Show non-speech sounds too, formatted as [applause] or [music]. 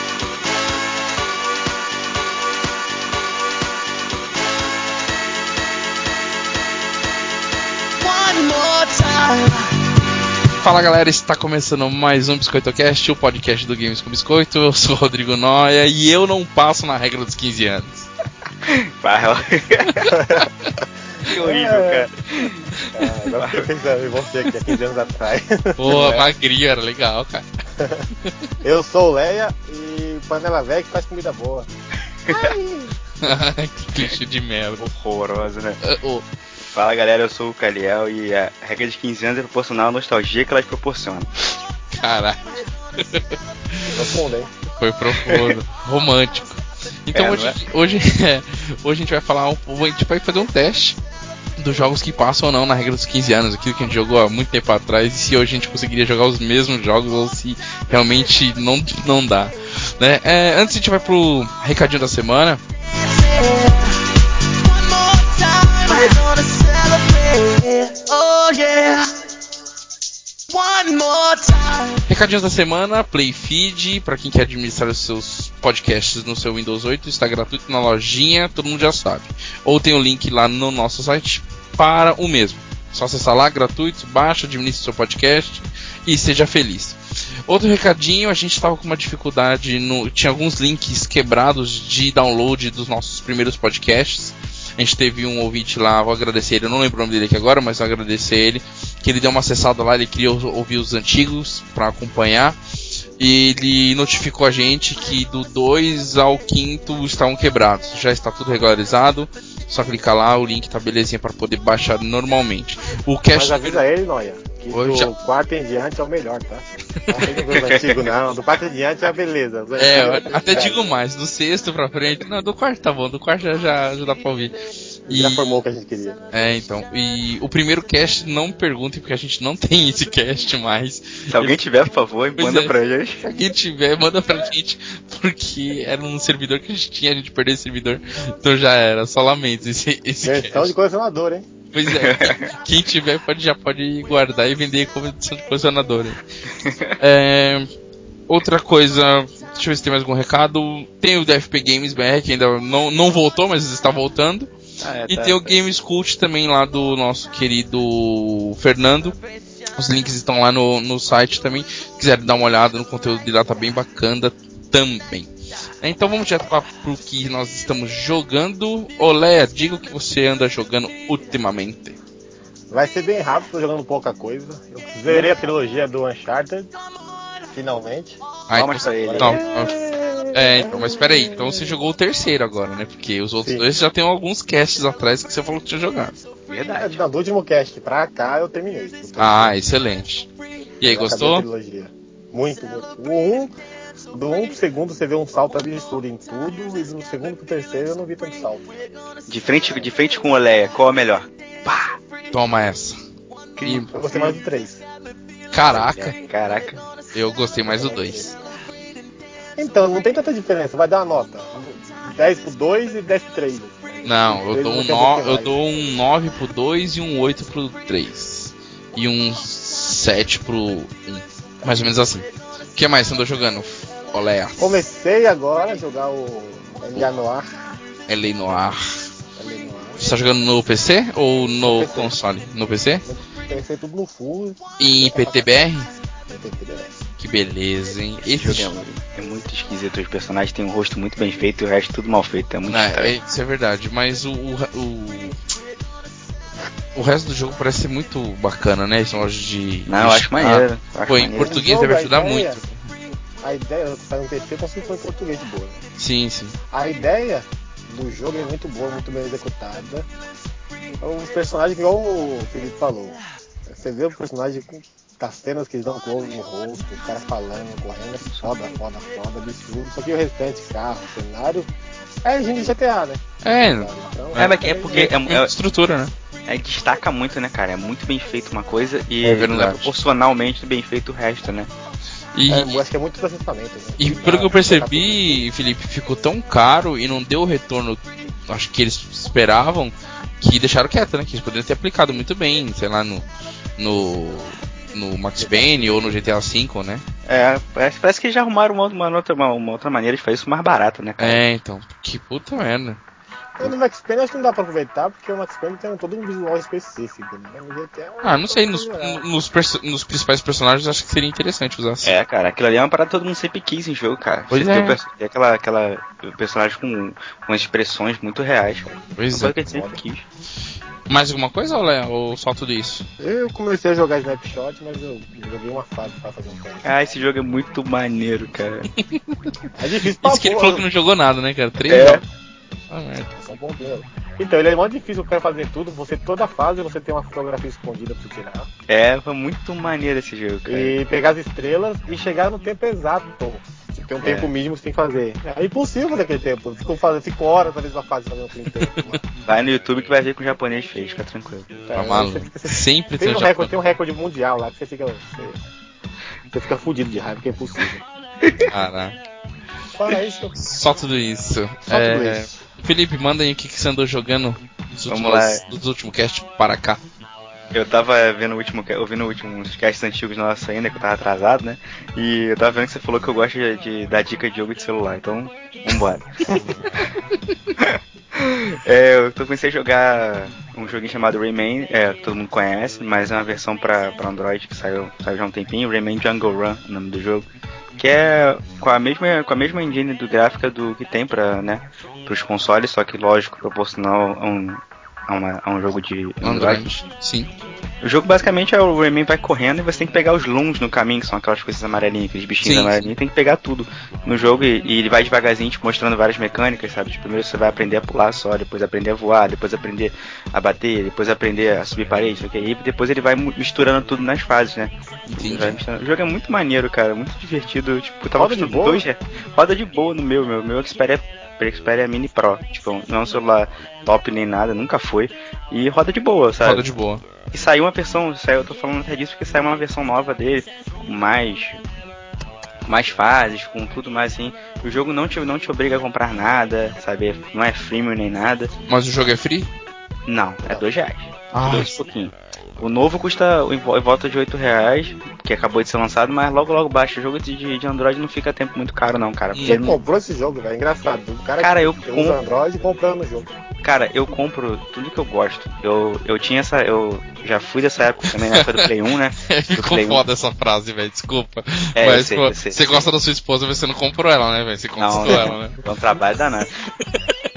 Fala galera, está começando mais um BiscoitoCast, o podcast do Games com Biscoito. Eu sou o Rodrigo Noia e eu não passo na regra dos 15 anos. [laughs] que horrível, cara. Ah, agora eu fiquei pensando em você aqui há 15 anos atrás. [laughs] Pô, magrinho, era legal, cara. [laughs] Eu sou o Leia e panela velha que faz comida boa. que clichê de merda. Horroroso, né? Ah, ô, Fala galera, eu sou o Caliel e a regra de 15 anos é proporcional à nostalgia que elas proporcionam. Caralho, Profundo, hein? [laughs] foi profundo, romântico. Então É, hoje, não hoje, [laughs] é, hoje a gente vai falar um pouco, a gente vai fazer um teste dos jogos que passam ou não na regra dos 15 anos, aquilo que a gente jogou há muito tempo atrás, e se hoje a gente conseguiria jogar os mesmos jogos ou se realmente não, não dá. Né? É, antes a gente vai pro recadinho da semana. Oh yeah. One more time. Recadinhos da semana, Playfeed, pra quem quer administrar os seus podcasts no seu Windows 8, está gratuito na lojinha, todo mundo já sabe. Ou tem o link lá no nosso site para o mesmo. Só acessar lá, gratuito, baixa, administre seu podcast e seja feliz. Outro recadinho, a gente estava com uma dificuldade, no, tinha alguns links quebrados de download dos nossos primeiros podcasts. A gente teve um ouvinte lá, vou agradecer ele, eu não lembro o nome dele aqui agora, mas vou agradecer ele que ele deu uma acessada lá, ele queria ou- ouvir os antigos pra acompanhar. E ele notificou a gente que do 2 ao 5 estavam quebrados. Já está tudo regularizado. Só clicar lá, o link tá belezinha pra poder baixar normalmente. O Mas cache avisa ele, Noia, que Oi, do já- quarto em diante é o melhor, tá? Não tem que ver os antigos, não. Do quarto em diante é a beleza. Os É, eu antigos- até digo mais, do sexto pra frente. Não, do quarto tá bom, do quarto já, já, já dá pra ouvir. E- Já formou o que a gente queria. é, então. E o primeiro cast, não perguntem, porque a gente não [laughs] tem esse cast mais. Se alguém tiver, por favor, Pois manda é. pra gente. Quem tiver, manda pra gente, porque era um servidor que a gente tinha, a gente perdeu esse servidor, então já era, só lamento esse, esse Gestão de cast. colecionador, hein? Pois é, quem tiver pode, já pode guardar e vender como edição de colecionador. hein? É, outra coisa, deixa eu ver se tem mais algum recado, tem o DFP Games BR, que ainda não, não voltou, mas está voltando, É e tem o Games Cult também lá do nosso querido Fernando. Os links estão lá no, no site também. Se quiserem dar uma olhada no conteúdo de lá, tá bem bacana também. Então vamos direto para o que nós estamos jogando. Olé, diga o que você anda jogando ultimamente. Vai ser bem rápido, tô jogando pouca coisa. Eu zerei a trilogia do Uncharted, finalmente. Ah, Palmas pra ele. não, não. É, então, mas peraí, então você jogou o terceiro agora, né? Porque os outros Sim. dois já tem alguns casts atrás que você falou que tinha jogado. É, Verdade. do último cast pra cá eu terminei. Eu Ah, excelente. E aí, Eu acabei a gostou? trilogia. Muito, muito. O 1, do 1 pro segundo você vê um salto absurdo em tudo, e do segundo pro terceiro eu não vi tanto salto. De frente, de frente com o Leia, qual é a melhor? Toma essa. Ih, Eu gostei mais do 3. Caraca, É, Caraca. eu gostei mais do dois. Então, não tem tanta diferença, vai dar uma nota. 10 pro 2 e 10 pro 3. Não, eu Dois dou, um não quer no, dizer que eu vai. dou um 9 pro 2 e um 8 pro 3. E um 7 pro 1. Mais ou menos assim. O que mais você andou jogando? Olé, Comecei agora a jogar o L.A. LA Noir. Noir. L.A. Noir. Você tá jogando no PC ou no PC. console? No PC? Comecei tudo no full. E PTBR? não tem que ver. Que beleza, hein? Esse Esse jogo é muito esquisito. Os personagens têm um rosto muito bem feito e o resto tudo mal feito. É muito Ah, estranho. é, isso é verdade, mas o, o, re- o. o resto do jogo parece ser muito bacana, né? Esse loja de. Ah, Não, eu acho maneiro. eu acho Pô, em maneiro. portu- Português O deve a ajudar ideia- A ideia, sai um PC, tá super em português de boa. Sim, sim. A ideia do jogo é muito boa, muito bem executada. É Os personagens, igual o Felipe falou, você vê o personagem com as cenas que eles dão close no rosto, o cara falando, correndo, é foda, foda, foda, absurdo. Só que o restante, carro, cenário, é a gente GTA, né? É, Então, É, mas é porque é, muita é- estrutura, né? é- destaca muito, né, cara? É muito bem feito uma coisa e não É é verdade. proporcionalmente bem feito o resto, né? E, é, eu acho que é muito processamento. Né? e pelo que eu percebi, Felipe, ficou tão caro e não deu o retorno acho que eles esperavam que deixaram quieto, né? Que eles poderiam ter aplicado muito bem, sei lá, no. no. no Max Payne ou no GTA V, né? É, parece, parece que já arrumaram uma, uma outra, uma, uma outra maneira de fazer isso mais barato, né, cara? É, então. Que puta merda. Mas no Max Payne acho que não dá pra aproveitar, porque o Max Payne tem um- todo um visual específico, né? No GTA, Ah, não sei, nos, melhorar. nos, perso- nos principais personagens acho que seria interessante usar assim. É, cara, aquilo ali é uma parada que todo mundo sempre quis em jogo, cara. Pois Você tem é. o perso- tem aquela, aquela personagem com, com as expressões muito reais, cara. Pois Uma coisa é. que a gente sempre quis. Mais alguma coisa, ou, Léo? Ou só tudo isso? Eu comecei a jogar Snapshot, mas eu joguei uma fase pra fazer um teste. Ah, esse jogo é muito maneiro, cara. É difícil pra Isso que ele porra, falou que não jogou nada, né, cara? Três É. jogos. Ah, merda. só Tá bom mesmo. Então, ele é mó difícil pra fazer tudo. Você, toda fase, você tem uma fotografia escondida pra tirar. É, foi muito maneiro esse jogo, cara. E pegar as estrelas e chegar no tempo exato. Você Tem um É. tempo mínimo que você tem que fazer. É impossível fazer aquele tempo. Ficou fazendo, ficou horas na mesma fase fazendo aquele tempo. Vai no YouTube que vai ver que o japonês fez, fica tranquilo. Tá É, maluco. Sempre Tem tem um, um japonês. recorde, tem um recorde mundial lá que você fica. Você, você fica fudido de raiva, que é impossível. Caraca. Fora isso, Só tudo isso. só É, tudo isso. Felipe, manda aí o que, que você andou jogando dos Vamos últimos, dos últimos cast para cá. Eu tava eh, vendo o último, ca- ouvindo o último, uns casts antigos nossos ainda, que eu tava atrasado, né? E eu tava vendo que você falou que eu gosto de, de dar dica de jogo de celular, então vambora. [laughs] é, eu tô- comecei a jogar um joguinho chamado Rayman, é, que todo mundo conhece, mas é uma versão pra, pra Android que saiu, saiu já há um tempinho, Rayman Jungle Run, o nome do jogo. Que é com a mesma, com a mesma engine do gráfica do que tem pra, né, pros consoles, só que lógico, proporcional a um, a, uma- a um jogo de Android. Android. Sim. O jogo basicamente é o Rayman vai correndo e você tem que pegar os looms no caminho, que são aquelas coisas amarelinhas, aqueles bichinhos Sim. amarelinhos, tem que pegar tudo no jogo e, e ele vai devagarzinho te mostrando várias mecânicas, sabe? Tipo, primeiro você vai aprender a pular só, depois aprender a voar, depois aprender a bater, depois aprender a subir parede, ok? E depois ele vai mu- misturando tudo nas fases, né? Ele vai Entendi. misturando. O jogo é muito maneiro, cara, muito divertido. Tipo, eu tava Roda de acostumado- boa? dois re- Roda de boa no meu, meu. Meu Xperia, Xperia Mini Pro. Tipo, não é um celular top nem nada, nunca foi. E roda de boa, sabe? Roda de boa. E saiu uma versão, saiu, eu tô falando até disso porque saiu uma versão nova dele, com mais mais fases, com tudo mais assim. O jogo não te, não te obriga a comprar nada, sabe? Não é freemium nem nada. Mas o jogo é free? Não, é dois reais. [laughs] Ah, dois e pouquinho. O novo custa em vo- em volta de 8 reais, que acabou de ser lançado, mas logo logo baixa. O jogo de, de Android não fica tempo muito caro não, cara. porque Hum. Você ele não- comprou esse jogo, velho. é Engraçado. O cara, Cara, eu que compro- usa Android comprando o jogo. Cara, eu compro tudo que eu gosto. Eu, eu tinha essa. Eu já fui dessa época também, na época do Play 1, né? Do É, Ficou Play 1. foda essa frase, velho. Desculpa. É, eu Mas sei, pô, eu sei, você eu sei. gosta da sua esposa, mas você não comprou ela, né, velho? Você conquistou né? ela, né? É um trabalho danado.